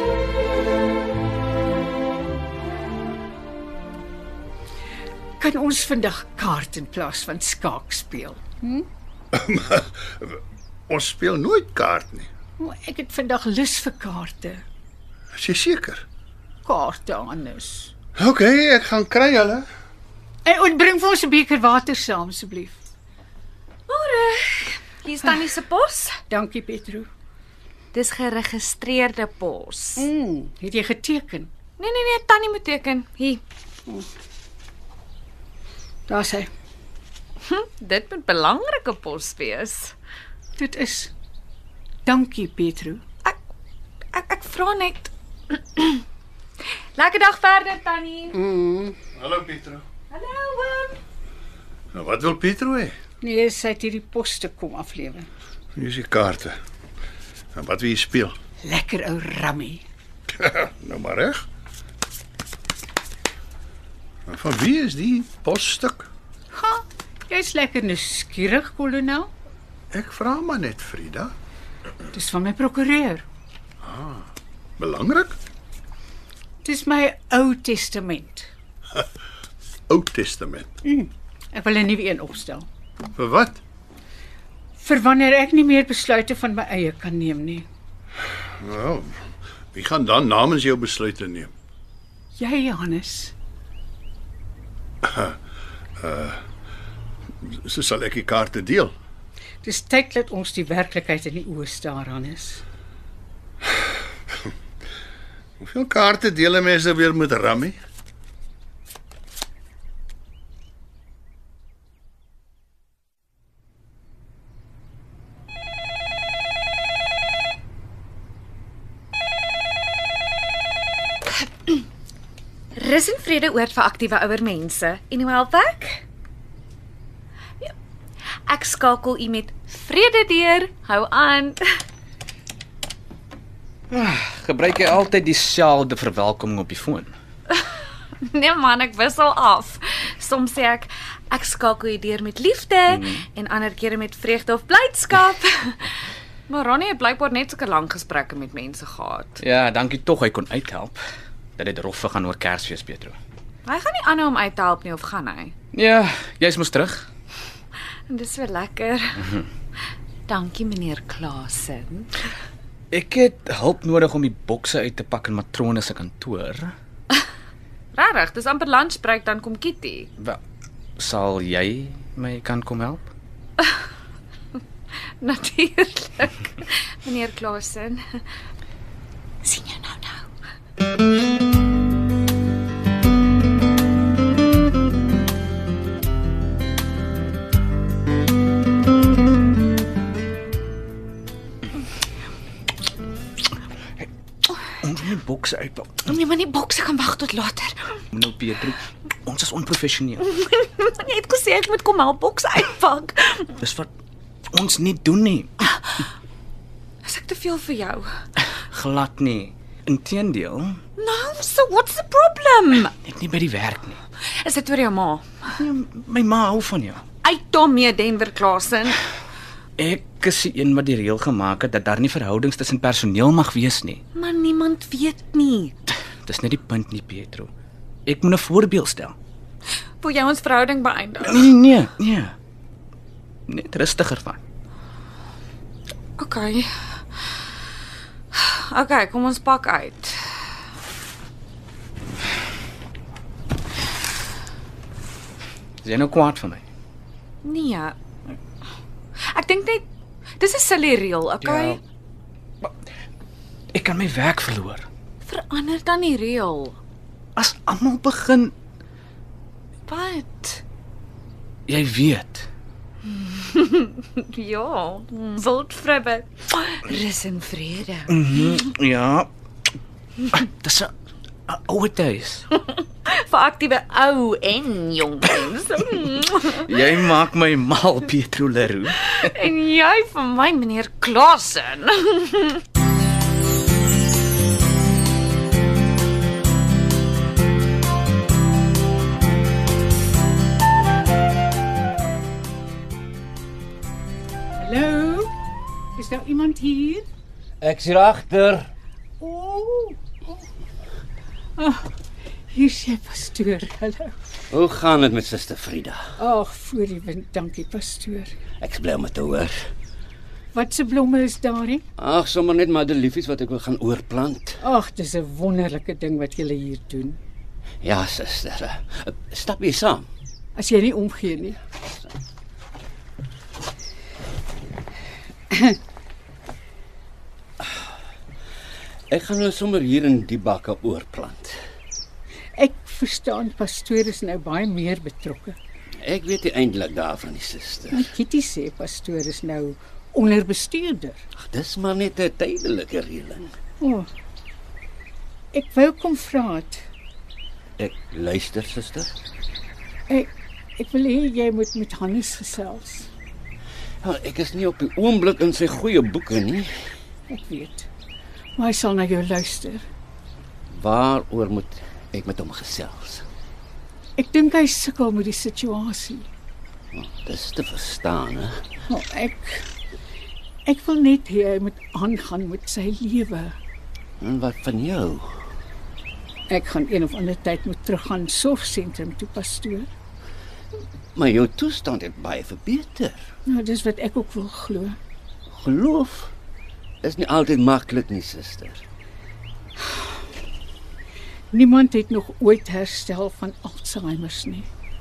Kan ons vandag kaart in plaas van skaak speel? Ons speel nooit kaart nie. Maar ek het vandag lus vir kaarte. Is jy seker? Kaarte anders. OK, ek gaan kry hulle. En en bring vir ons 'n beker water saam asseblief. Hier staan nie se pos. Dankie Petro. Dis geregistreerde pos. Mm, het jy geteken? Nee nee nee, tannie moet teken. Hier. Daar's hy. Hm, Dit moet belangrike pos wees. Dit is Dankie Petro. Ek ek, ek vra net. Lekker dag verder tannie. Hallo Pietro. Hallo oom. Nou wat wil Pietro hê? Nee, sy het hierdie pos te kom aflewer. Hier is die kaarte. En wat wil jy speel? Lekker ou rammy. Nou maar reg. En van wie is die posstuk? Ha, jy's lekker nuuskierig, kolonel. Ek vra maar net, Frida. Dis van my prokureur. Belangrik? Dis my Ou Testament. Ou Testament. Ek wil 'n nuwe een opstel. Vir wat? vir wanneer ek nie meer besluite van my eie kan neem nie. Nou, wie gaan dan namens jou besluite neem? Jy Johannes, So sal ek die kaarte deel. dis tyd dat ons die werklikheid in die oë staar, Johannes. Hoeveel kaarte deel 'n mens nou weer met Rammy? Rus en vrede oor vir aktiewe ouer mense en hoe help ek? Ja, Ek skakel u met vrede deur. Hou aan. Gebruik jy altyd dieselfde verwelkoming op die foon? Nee man, ek wissel af. Soms sê ek ek skakel u deur met liefde en ander kere met vreugde of blydskap. maar Ronnie het blykbaar net sulke lang gesprekke met mense gehad. Ja, dankie tog hy kon uithelp. Dat dit rof gaan oor Kersfees, Petro. Hy gaan nie aanhou om uit te help nie of gaan hy? Ja, jy's mos terug. En dis weer lekker. Dankie meneer Klasen. Ek het hulp nodig om die bokse uit te pak in matrone se kantoor. Regtig, dis amper lunchbreek dan kom Kitty. Wel, sal jy my kan kom help? Natuurlik. Meneer Klasen. sien jou nou nou. Ons moet die bokse uitpak. Nee, maar nie bokse kan wag tot later. Nou Petro, ons is onprofessioneel. Jy het gesê ek moet kom help bokse uitpak. Dis wat ons nie doen nie. Is ek te veel vir jou? Glad nie. Inteendeel, Nou, so what's the problem? net nie by die werk nie. Is dit oor jou ma? Nee, My ma hou van jou. Uit daarmee Denver Klasen. Ek is die een wat die reël gemaak het dat daar nie verhoudings tussen personeel mag wees nie. Maar niemand weet nie. Dis net die punt nie, Pietro. Ek moet 'n voorbeeld stel. Wil jy ons verhouding beëindig? Nee, nee, nee. Net rustiger van. OK. OK, kom ons pak uit. Is jy nou kwaad vir my? Nee. Ek dink net dis 'n silly reël, okay? Ja. Ek kan my werk verloor. Verander dan die reël. As almal begin, Wat? jy weet. Ja, wildvribbe. Rus en vrede. Ja. Ah, Dis 'n 'n ouer huis. Vir aktiewe ou en jong mense. Jy maak my mal, Pietro Leroux. en jy vir my meneer Klasen. iemand hier? Ek sien agter. Ooh. Oh, hier sê pastoor. Hallo. Hoe gaan dit met Suster Frida? Ag, voor die wind, dankie pastoor. Ek is bly om dit te hoor. Wat se blomme is daar hè? Ag, sommer net maar die liefies wat ek wil gaan oorplant. Ag, dis 'n wonderlike ding wat julle hier doen. Ja, suster. eh, Stap hier saam. As jy nie omgee nie. Ek gaan hulle sommer hier in die bakke oorplant. Ek verstaan pastoor is nou baie meer betrokke. Ek weet nie eintlik daarvan nie, suster. Maar Kitty sê pastoor is nou onderbestuurder. Ag, dis maar net 'n tydelike reëling. O. Oh. Ek wou kom vra het. Ek luister, suster. Ek ek wil hê jy moet met Hannes gesels. Ja, ek is nie op die oomblik in sy goeie boeke nie. Ek weet. Maar hy sal na jou luister. Waaroor moet ek met hom gesels? Ek dink hy sukkel met die situasie. Dis te verstaan, hè? Nou, ek ek wil net hê hy moet aangaan met sy lewe. En wat van jou? Ek gaan een of ander tyd moet teruggaan sorgsentrum toe pastoor. Maar jou toestand het baie verbeter. Nou dis wat ek ook wil glo. Geloof is nie altyd maklik nie, suster. Niemand het nog ooit herstel van Alzheimer nie.